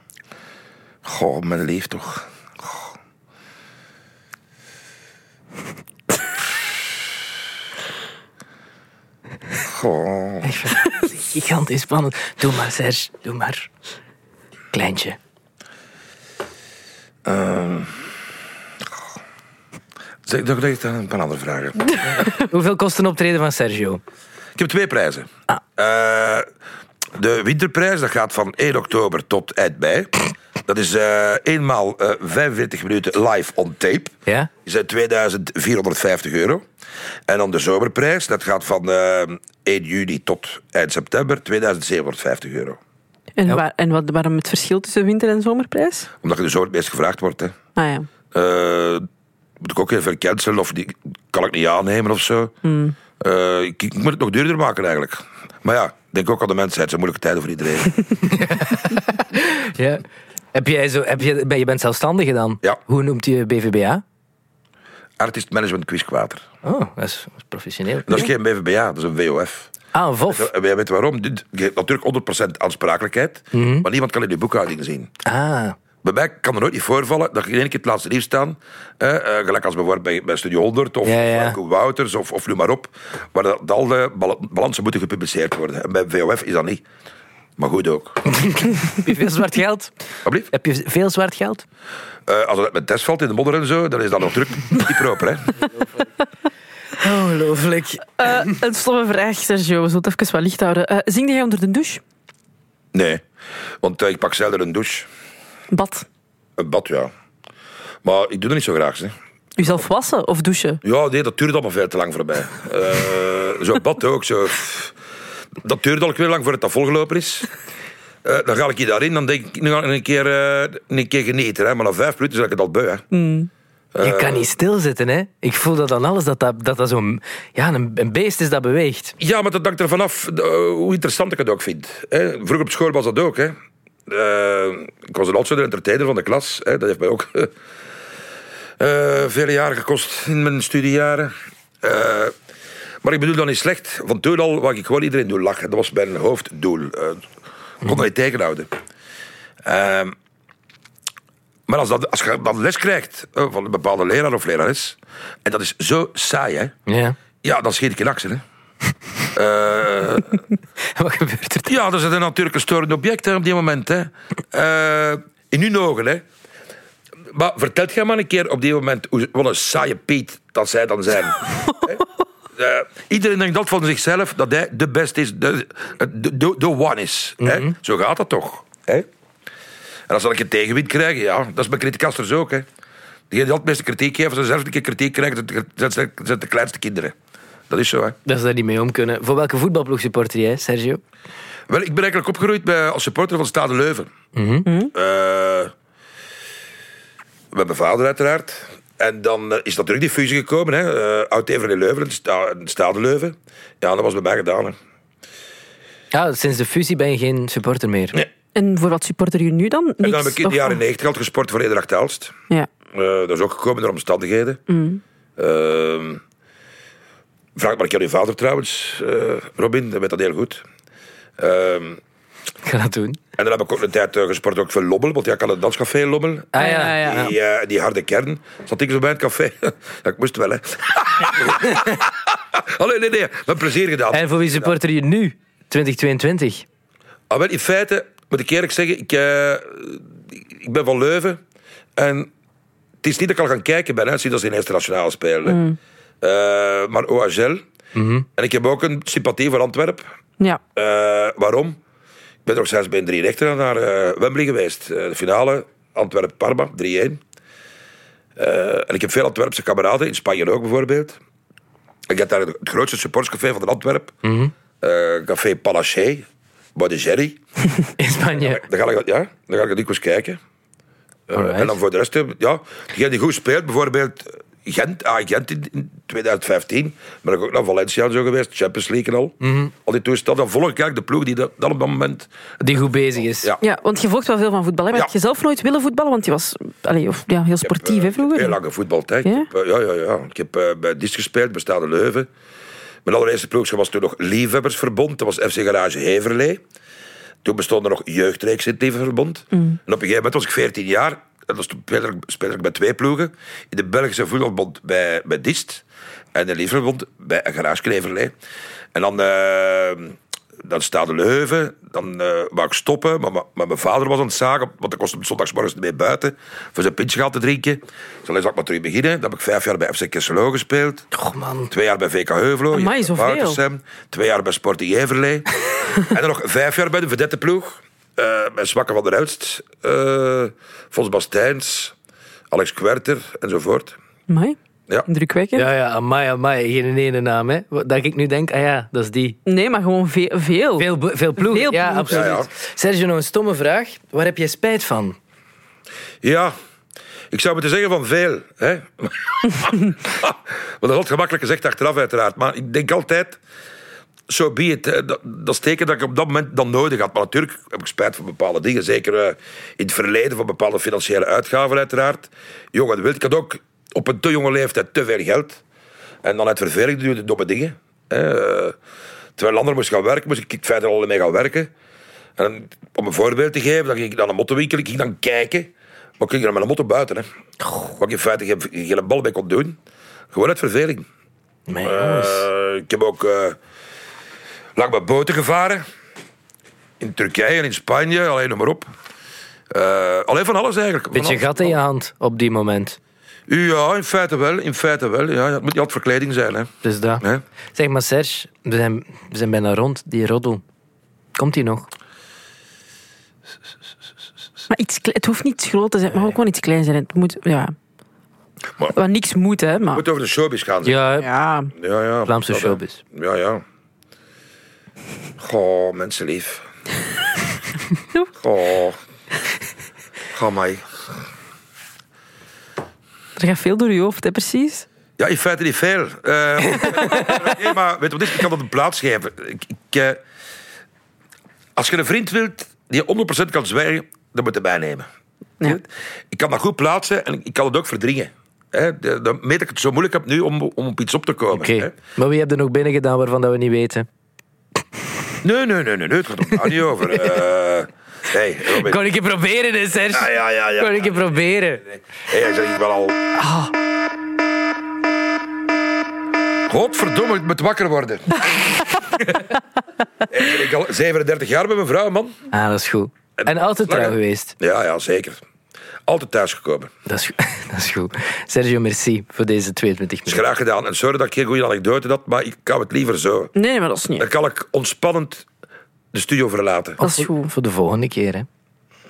Goh, mijn leef toch. Goh. Goh. Gigantisch spannend. Doe maar, Serge. Doe maar. Kleintje. Zeg, dan krijg ik dan een paar andere vragen. Hoeveel kost een optreden van Sergio? Ik heb twee prijzen. Eh, de winterprijs dat gaat van 1 oktober tot eind mei. Dat is eh, eenmaal eh 45 minuten live on tape. Ja? Die zijn 2450 euro. En dan de zomerprijs, dat gaat van eh, 1 juni tot eind september, 2750 euro. En, waar, en wat, waarom het verschil tussen winter- en zomerprijs? Omdat je de zomer het meest gevraagd wordt. Hè. Ah ja. Eh, moet ik ook even cancelen of die, kan ik niet aannemen of zo. Eh, ik, ik moet het nog duurder maken eigenlijk. Maar ja, ik denk ook aan de mensheid. Het zijn moeilijke tijden voor iedereen. Ja. Heb jij zo, heb je, ben- je bent zelfstandige dan? Ja. Hoe noemt je BVBA? Artist Management Quizkwater. Oh, dat is, dat is professioneel. Dat is geen BVBA, dat is een VOF. Ah, een VOF. En jij weet waarom? Dit- Je hebt natuurlijk 100% aansprakelijkheid, maar niemand kan in je boekhouding zien. Ah, Bij mij kan er nooit niet voorvallen dat je in één keer het laatste nieuws staan. Eh, eh, gelijk als bijvoorbeeld bij, bij Studio 100 of Ja, ja. Franco Wouters of, of nu maar op. Waar dat, dat al de bal- balansen moeten gepubliceerd worden. En bij VOF is dat niet. Maar goed ook. heb je veel zwart geld? Alblieft. Heb je veel zwart geld? Eh, als het met test valt in de modder en zo, dan is dat nog druk. Die proper, hè? Ongelooflijk. Eh, een stomme vraag, Sergio. We zullen het even wat licht houden. Eh zing jij onder de douche? Nee. Want eh, ik pak zelden een douche. Bad. Een bad, ja. Maar ik doe dat niet zo graag, zeg. Uzelf wassen of douchen? Ja, nee, dat duurt allemaal veel te lang voor mij. Eh, Zo'n bad ook. Zo. Dat duurt al weer lang voordat dat volgelopen is. Eh, dan ga ik je daarin, dan denk ik, nu ga ik een keer, eh, een keer genieten. Hè. Maar na vijf minuten ben ik het al beu. Hè. Je kan niet stilzitten, hè? Ik voel dat aan alles, dat dat, dat, dat zo'n... Ja, een, een beest is dat beweegt. Ja, maar dat hangt ervan af eh, hoe interessant ik het ook vind. Hè. Vroeger op school was dat ook. Hè. Eh, ik was een outsider entertainer van de klas. Hè. Dat heeft mij ook eh, vele jaren gekost in mijn studiejaren. Eh, maar ik bedoel dat niet slecht. Van toen al wou ik gewoon iedereen doen lachen. Dat was mijn hoofddoel. Eh, ik kon dat niet tegenhouden. Ehm, maar als, dat, als je dan les krijgt eh, van een bepaalde leraar of lerares... en dat is zo saai, hè. Ja. Ja, dan schiet ik in actie, hè. Eh, Wat gebeurt er? ja, dat is natuurlijk een storend object hè, op die moment. Hè. Eh, in hun ogen, hè. Maar vertelt jij maar een keer op die moment hoe, wat een saaie Piet dat zij dan zijn. Hè? Eh, iedereen denkt dat van zichzelf, dat hij de best is, de, de, de, de one is. hè. Zo gaat dat toch. Hè? En als dan ik een tegenwind krijg, ja, dat is bij criticasters ook. Hè. Degenen die altijd het meeste kritiek geven, als ze zelf een keer kritiek krijgen, zijn- zijn- zijn zijn de kleinste kinderen. Dat is zo, hè. Dat ze daar niet mee om kunnen. Voor welke voetbalploeg supporter jij, Sergio? Wel, ik ben eigenlijk opgegroeid bij, als supporter van Stade Leuven. Eh, met mijn vader uiteraard. En dan eh, is natuurlijk die fusie gekomen. hè. Eh, Oud-Everen in Leuven, en Sta- en Stade Leuven. Ja, dat was bij mij gedaan. Hè. Ja, Ah, sinds de fusie ben je geen supporter meer. Nee. En voor wat supporter je nu dan? Niks, En dan heb ik in of- de jaren 90 al gesport voor Ederach Taalst. Ja. Eh, dat is ook gekomen door omstandigheden. Ehm, vraag maar een keer aan je vader trouwens, eh, Robin. Dat weet dat heel goed. Ehm, Ik ga dat doen. en dan heb ik ook een tijd eh, gesport ook voor Lommel. Want ja, ik had een danscafé in Lommel. Ah ja, Ja, ja, ja. Die, eh, die harde kern. Zat ik zo bij het café. ja, ik moest wel, hè. Allee, nee, nee. Met plezier gedaan. En voor wie supporter je nu? 2022. Ah, wel, in feite, moet ik eerlijk zeggen, ik, eh, ik ben van Leuven. En het is niet dat ik al gaan kijken ben, hè, sinds dat ze in internationaal spelen. hè. Mm. Eh, maar OHL. Mhm. En ik heb ook een sympathie voor Antwerpen. ja. Eh, waarom? Ik ben toch zelfs bij een drie rechter naar eh, Wembley geweest. Eh, de finale, Antwerpen-Parma, 3-1. Eh, en ik heb veel Antwerpse kameraden, in Spanje ook bijvoorbeeld. Ik had daar het grootste supportscafé van Antwerpen. Eh, café Palaché, bij de Jerry. In Spanje. Dan ga ik, ja, dan ga ik dikwijls kijken. Eh, Alright. en dan voor de rest, eh, ja, degene die goed speelt, bijvoorbeeld Gent, ah, Gent in, in 2015, ben ik ook naar Valencia en zo geweest, Champions League en al. Mhm. Al die toestanden, dan volg ik eigenlijk de ploeg die dat, dat op dat moment... Die goed bezig is. Ja. Ja, want je volgt wel veel van voetbal. Hè? Maar Ja. heb je zelf nooit willen voetballen? Want je was allee, of, ja, heel sportief eh, hè, vroeger. Heel lang gevoetbald, hè. Ik Ja? heb, eh, Ja? ja, ja, Ik heb eh, bij DIS gespeeld, bij Stade Leuven. Mijn allereerste ploeg was toen nog Liefhebbersverbond. Dat was FC Garage Heverlee. Toen bestond er nog jeugdreeks in het Liefhebbersverbond. En op een gegeven moment was ik 14 jaar. Eh, en dan speel ik, speel ik bij twee ploegen. In de Belgische voetbalbond bij, bij Dist. En in Liverpool bij Garage Kleverlee. En dan, eh, dan staat Leuven. Dan eh wou ik stoppen. Maar, maar, maar mijn vader was aan het zagen. Want ik was op zondagsmorgens mee buiten. Voor zijn pintje gaan te drinken. Dus dan zal ik maar terug beginnen. Dan heb ik vijf jaar bij FC Kesselo gespeeld. Oh man. Twee jaar bij VK Heuvelo. Amai, Jette zoveel. Woutersem. Twee jaar bij Sporting Jeverlee. en dan nog vijf jaar bij de verdette ploeg. Eh bij Zwakke van der Elst. eh Fons Bastijns. Alex Kwerter enzovoort. Amai. Ja. Indrukwekkend. Ja, ja, amai, amai. Geen ene naam, hè. Wat- Dat ik nu denk, ah ja, dat is die. Nee, maar gewoon ve- veel. Veel, be- veel ploegen. Veel ja, ploegen. absoluut. Ja, ja. Sergio, nog een stomme vraag. Waar heb jij spijt van? Ja, ik zou moeten zeggen van veel. Hè? maar dat is altijd gemakkelijk gezegd achteraf uiteraard. Maar ik denk altijd, zo so be it. hè. Dat, dat is teken dat ik op dat moment dan nodig had. Maar natuurlijk heb ik spijt van bepaalde dingen. Zeker eh, in het verleden van bepaalde financiële uitgaven uiteraard. Jongen, de wild. Ik had ook op een te jonge leeftijd te veel geld. En dan uit verveling doe je de domme dingen. hè. Eh, terwijl anderen moest gaan werken, moest ik verder al mee gaan werken. En om een voorbeeld te geven, dan ging ik naar een mottenwinkel, ik ging dan kijken. Maar ik ging er met een motto buiten, hè. Wat ik in feite geen, geen bal mee kon doen. Gewoon uit verveling. Nee, Eh, ik heb ook eh, lang met boten gevaren. In Turkije en in Spanje, alleen noem maar op. Eh, alleen van alles eigenlijk. Van Beetje alles. gat in je hand op die moment. Ja, in feite wel. In feite wel. Ja, het moet niet altijd verkleding zijn, hè. Dus dat. Hè? Zeg maar, Serge, we zijn, we zijn bijna rond. Die roddel. Komt die nog? Maar iets kle- het hoeft niet groot te zijn, het mag ook gewoon iets klein zijn. Het moet, ja. Maar- Wat niks moet, hè. Het Maar, moet over de showbiz gaan. zeg. Ja, ja. ja, ja. Vlaamse Dat, eh, hè. showbiz. Ja, ja. Goh, mensenlief. Goh. Goh, mij. Er gaat veel door je hoofd, hè, precies. Ja, in feite niet veel. Eh, nee, maar weet je wat is? Ik kan dat een plaats geven. Ik, ik, eh, als je een vriend wilt die 100% kan zwijgen, dan moet je erbij nemen. Ja. Ik kan dat goed plaatsen en ik kan het ook verdringen. Hè, de- dan meet ik het zo moeilijk heb nu om, om op iets op te komen. Oké. hè. Maar wie heb er nog binnen gedaan waarvan dat we niet weten? Nee, nee, nee, nee, nee, het gaat er daar niet over. Eh hey, Robin. Ah, Kon ik je proberen, hè, Serge? Ja, ja, ja, ja. Kon ik je proberen? Hé, hij zegt wel al. Ah. Godverdomme, ik moet wakker worden. ik ben al 37 jaar met mijn vrouw, man. Ah, dat is goed. En altijd Langer. trouw geweest. Ja, ja, zeker. Altijd thuisgekomen. Dat is, goed. dat is goed. Sergio, merci voor deze 22 Is minuten. graag gedaan. En sorry dat ik geen goede anekdote had, maar ik kan het liever zo. Nee, nee, maar dat is niet. Dan kan ik ontspannend de studio verlaten. Dat is Voor- goed. Voor de volgende keer, hè.